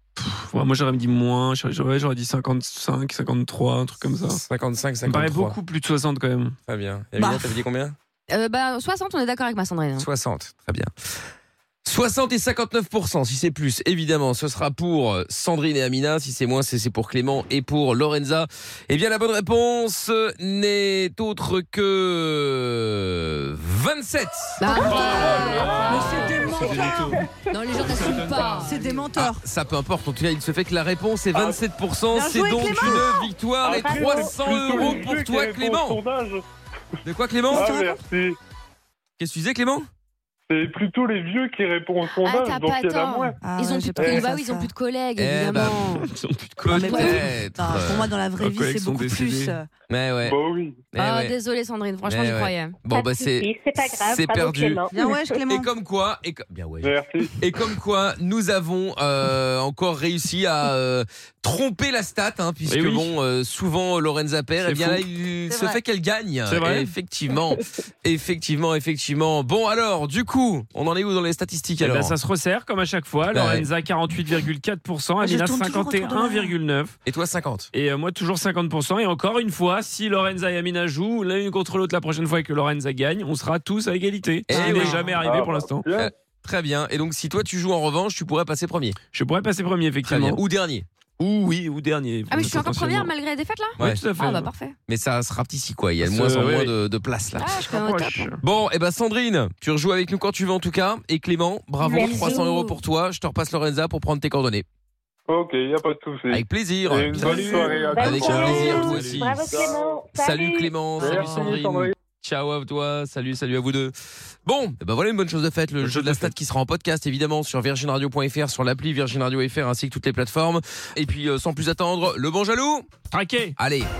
Ouais, moi j'aurais dit moins, j'aurais j'aurais- j'aurais dit 55, 53, un truc comme ça. 55, Ça me paraît 53. beaucoup plus de 60 quand même. Très bien. Et Amina, Bah. t'avais dit combien Euh, bah, 60, on est d'accord avec ma Sandrine. 60, très bien. 60 et 59%, si c'est plus, évidemment, ce sera pour euh, Sandrine et Amina, si c'est moins, c'est c'est pour Clément et pour Lorenza. Eh bien, la bonne réponse n'est autre que 27. Bah, Ah. Mais c'est des menteurs non, les gens n'assument pas. C'est des Ah, menteurs ça peu importe, en tout cas, il se fait que la réponse est 27%, Bien c'est joué, donc Clément une victoire et Ah, bravo. 300 euros pour toi, Clément. De quoi, Clément Ah, merci. Qu'est-ce que tu disais, Clément C'est plutôt les vieux qui répondent au Ah, sondage, t'as donc pas il y en a tort. moins. Ah Ils ouais, ont j'ai plus de pas collègues, pensé bah à oui, ils ça. ont plus de collègues, Eh bah, évidemment. Ils ont plus de Ah, quoi. mais Peut-être. Enfin, pour moi, dans la vraie Leurs vie, collègues c'est sont beaucoup décédés. plus. euh, Mais ouais. Bah oui. mais Ah, Eh ouais. désolé, Sandrine, franchement, Eh j'y ouais. croyais. Bon, Pas bah, de c'est. soucis, c'est pas grave. c'est bravo, perdu. Clément. Bien ouais, Clément. Et comme quoi, et comme- bien ouais. Merci. Et comme quoi, nous avons euh, encore réussi à euh, tromper la stat, hein, puisque Eh oui. bon, euh, souvent Lorenza perd, C'est et bien fou. là, il C'est se vrai. fait qu'elle gagne. C'est vrai. Et Effectivement, effectivement, effectivement. Bon alors, du coup, on en est où dans les statistiques Eh ben, alors ça se resserre comme à chaque fois. Bah ouais. Lorenza 48,4%, Ah, Ah, Je Amina tourne toujours autour de moi. 51,9%. Et toi, 50 Et euh, moi, toujours 50%. Et encore une fois, si Lorenza et Amina jouent l'un une contre l'autre la prochaine fois et que Lorenza gagne, on sera tous à égalité. Eh Ce qui oui. n'est jamais arrivé Ah, pour l'instant. bien. Euh, Très bien. Et donc, si toi tu joues en revanche, tu pourrais passer premier. Je pourrais passer premier, Très bien. effectivement. Ou dernier. Ou oui, ou dernier. Ah, mais je suis encore première malgré les défaites là Oui, Ouais. tout à fait. Ah, bah parfait. Mais ça se rapetissit quoi. Il y a de Ça, moins en ouais, moins ouais. de, de place là. Ah, je suis quand même au top. Approche. Bon, et ben Sandrine, tu rejoues avec nous quand tu veux en tout cas. Et Clément, bravo, Merci. 300 euros pour toi. Je te repasse Lorenza pour prendre tes coordonnées. Ok, il n'y a pas de souci. Avec plaisir. Et une bonne soirée Bonne à Ah, bah, Avec tous. un soirée. plaisir, toi aussi. Bravo, Clément. Salut Clément, Salut, salut Sandrine. Sandrine. Ciao à toi, salut, salut à vous deux. Bon, eh ben voilà une bonne chose de faite, le Bonne jeu chose de la de stat qui sera en podcast évidemment sur virginradio.fr, sur l'appli virginradio.fr ainsi que toutes les plateformes. Et puis euh, sans plus attendre, le bon jaloux Traqué. Allez,